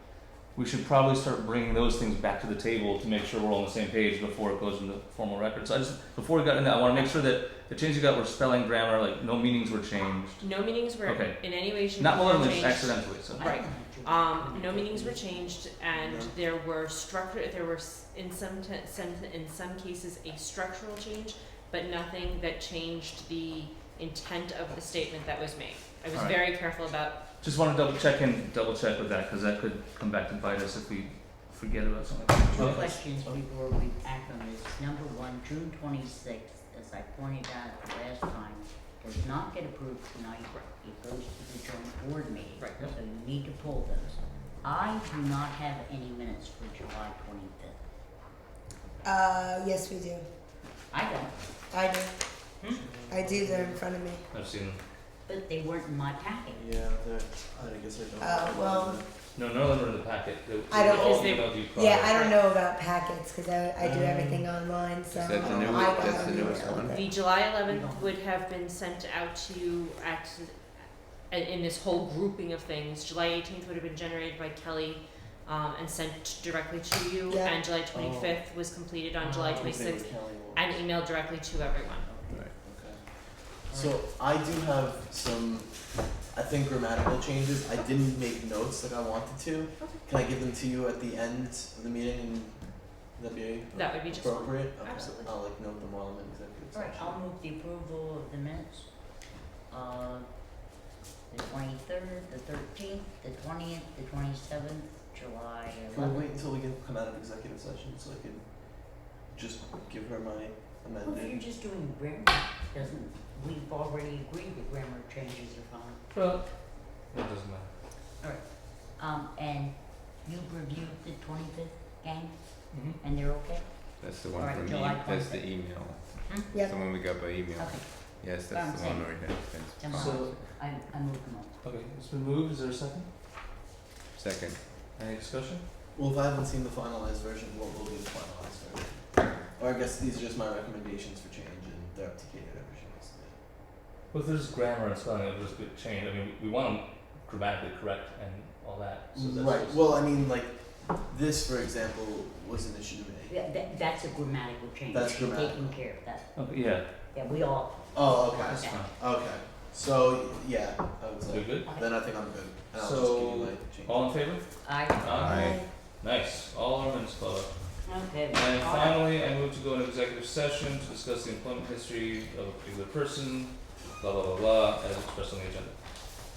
we should probably start bringing those things back to the table to make sure we're all on the same page before it goes in the formal record. So I just, before we got into that, I wanna make sure that the changes you got were spelling, grammar, like no meanings were changed. No meetings were Okay. in any way, shape, or Not form willingly, changed. accidentally, so. Right. Um, no meetings were changed and there were structure, there were s- in some te- some, in some cases a structural change, but nothing that changed the intent of the statement that was made. I was Alright. very careful about, Just wanna double check and double check with that, cause that could come back to bite us if we forget about something. Well, Two Okay. questions before we act on this. Number one, June twenty-sixth, as I pointed out the last time, does not get approved tonight. It goes to the joint board meeting. Right. Yep. So you need to pull those. I do not have any minutes for July twenty-fifth. Uh, yes, we do. I don't, I do. I do. They're in front of me. I've seen them. but they weren't in my packet. Yeah, that, I guess I don't. Uh, well, No, none of them are in the packet. They, I they don't- all Because they- emailed you Oh, prior. Yeah, I don't know about packets because I, I do Um, everything online. So Mm. is that the um, new- I got that's the an newest email one? that- the July eleventh would have been sent out to you at, in, in this whole grouping of things. July eighteenth would have been generated by Kelly, um, and sent directly to you. Yeah. And July twenty-fifth was completed on July twenty-sixth and emailed directly to everyone. Okay. So I do have some, I think grammatical changes. I didn't make notes like I wanted to. Okay. Can I give them to you at the end of the meeting and that'd be That would be just fine. appropriate? Okay. Absolutely. I'll like note them while I'm in executive Alright, session. I'll move the approval of the minutes. Uh, the twenty-third, the thirteenth, the twentieth, the twenty-seventh, July Can we wait eleventh. until we can come out of executive session so I can just give her my Well, if you're amended? just doing grammar, doesn't, we've already agreed that grammar changes are fine. Well, that doesn't matter. Um, and you reviewed the twenty-fifth gang, Mm-hmm. and they're okay? That's the one Alright, from me. July That's 25th. the email. Yep. The one we got by email. Okay, Yes, Sounds that's the one safe. right there. Thanks. Sounds So- I, I moved them up. Okay, it's been moved. Is there a second? Second. Any discussion? Well, if I haven't seen the finalized version, what will be the finalized version? Or I guess these are just my recommendations for change and they're up to Kate at every chance. Well, if there's grammar and spelling, it'll just get changed. I mean, we want them grammatically correct and all that. So that's Right, just- well, I mean, like, this, for example, was an issue to me. Yeah, that, that's a grammatical change, That's She's taking grammatical. care of that, Okay, yeah. yeah, we all, Oh, That's okay, fine. okay, so, yeah, I was We like, good? then I think I'm good, and I'll just give you So, my change. All in favor? I, Aye. Aye. Nice. All our minutes followed. okay, And all right. finally, I move to go into executive session to discuss the employment history of a particular person, blah, blah, blah, blah, as expressed on the agenda.